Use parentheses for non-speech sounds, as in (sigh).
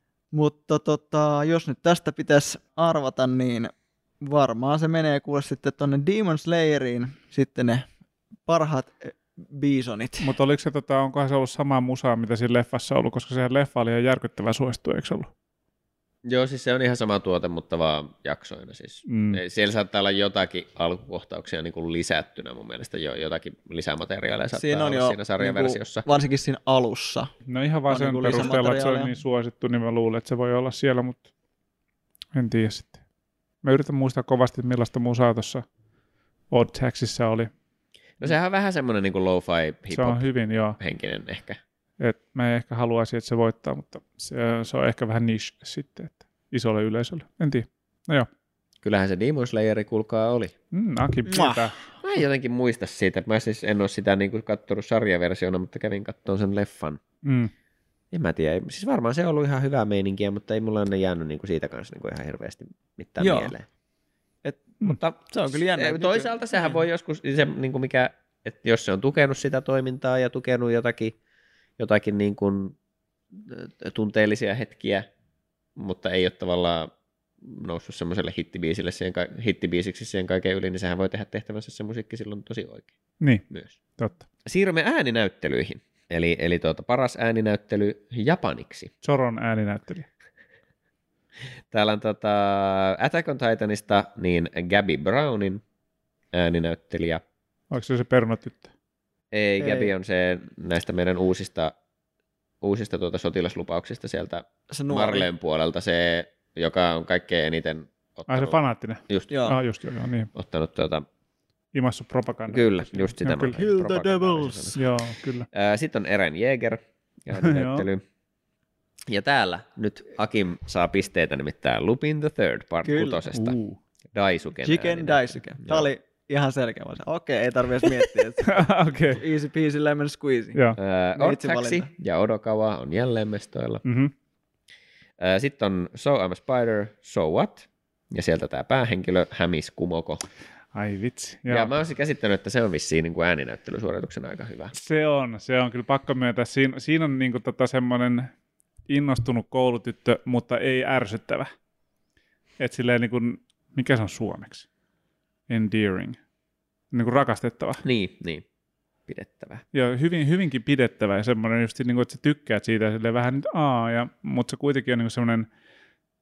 Mutta tota, jos nyt tästä pitäisi arvata, niin varmaan se menee kuule sitten tuonne Demon Slayeriin sitten ne parhaat eh, biisonit. Mutta oliko se, tota, onkohan se ollut samaa musaa, mitä siinä leffassa ollut, koska sehän leffa oli ihan järkyttävä suosittu, eikö se ollut? Joo, siis se on ihan sama tuote, mutta vaan jaksoina siis. Mm. Ei, Siellä saattaa olla jotakin alkukohtauksia niin kuin lisättynä mun mielestä, jo, jotakin lisämateriaaleja saattaa Siinä on olla jo siinä sarjaversiossa. Niinku, varsinkin siinä alussa. No ihan niin vaan On sen niinku perusteella, että se oli lisämateriaalia. niin suosittu, niin mä luulen, että se voi olla siellä, mutta en tiedä sitten. Mä yritän muistaa kovasti, että millaista musaa tuossa Odd Taxissa oli. No sehän on vähän semmoinen niin lo-fi Se on hip-hop hyvin, joo. henkinen ehkä. Et mä en ehkä haluaisin, että se voittaa, mutta se, se on ehkä vähän niche sitten, että isolle yleisölle. En tiedä. No Kyllähän se Demon Slayeri kuulkaa oli. Mm, Aki, Mwah. pitää. Mä en jotenkin muista siitä. Mä siis en ole sitä niin kuin kattonut sarjaversiona, mutta kävin kattoon sen leffan. Mm. En mä tiedä. Ei- Siis varmaan se on ollut ihan hyvää meininkiä, mutta ei mulla ole jäänyt niin kuin siitä kanssa niin kuin ihan hirveästi mitään Joo. Joo. mieleen. Et, mutta Se on kyllä jännä. Ei, että Toisaalta sehän voi joskus, se, niin kuin mikä, että jos se on tukenut sitä toimintaa ja tukenut jotakin, jotakin niin kuin, ö, tunteellisia hetkiä, mutta ei ole tavallaan noussut semmoiselle hittibiisille siihen, ka- hittibiisiksi siihen kaiken yli, niin sehän voi tehdä tehtävänsä se musiikki silloin tosi oikein Niin, myös. totta. Siirrymme ääninäyttelyihin. Eli, eli tuota, paras ääninäyttely japaniksi. Soron ääninäyttelijä. Täällä on tota Attack on Titanista niin Gabby Brownin ääninäyttelijä. Oliko se se perunatyttö? Ei, Ei. Gabby on se näistä meidän uusista, uusista tuota sotilaslupauksista sieltä se Nuori. nuori. Marleen puolelta se, joka on kaikkein eniten Ai se ottanut, fanaattinen. just, Joo. Ah, just joo, joo niin. ottanut tuota, Imassu propaganda. kyllä, just sitä. Joo, kyllä. Kill the propagandaa. devils. Joo, kyllä. Ää, Sitten on Eren (laughs) Jäger, näyttely. ja täällä nyt Akim saa pisteitä nimittäin Lupin the Third Part Kyllä. kutosesta. Uu. (laughs) Daisuken Chicken ääninä. Daisuke. Tämä oli ihan selkeä vastaus. Okei, ei tarvitse edes miettiä. (laughs) että Okei, okay. easy peasy lemon squeezy. joo. Öö, Neitsyvalinta. Ortsaksi ja Odokawa on jälleen mestoilla. Mm-hmm. Öö, Sitten on So I'm a Spider, So What? Ja sieltä tämä päähenkilö Hämis Kumoko. Ai vitsi. Joo. Joo. Ja mä oon siis käsittänyt, että se on vissiin niin kuin ääninäyttelysuorituksen aika hyvä. Se on, se on kyllä pakko myöntää. Siin, siinä on niinku tota semmoinen innostunut koulutyttö, mutta ei ärsyttävä. Et silleen niinku, mikä se on suomeksi? Endearing. Niinku rakastettava. Niin, niin. Pidettävä. Ja hyvin, hyvinkin pidettävä ja semmoinen just niinku, että sä tykkäät siitä silleen vähän nyt aa, ja, mutta se kuitenkin on niinku semmoinen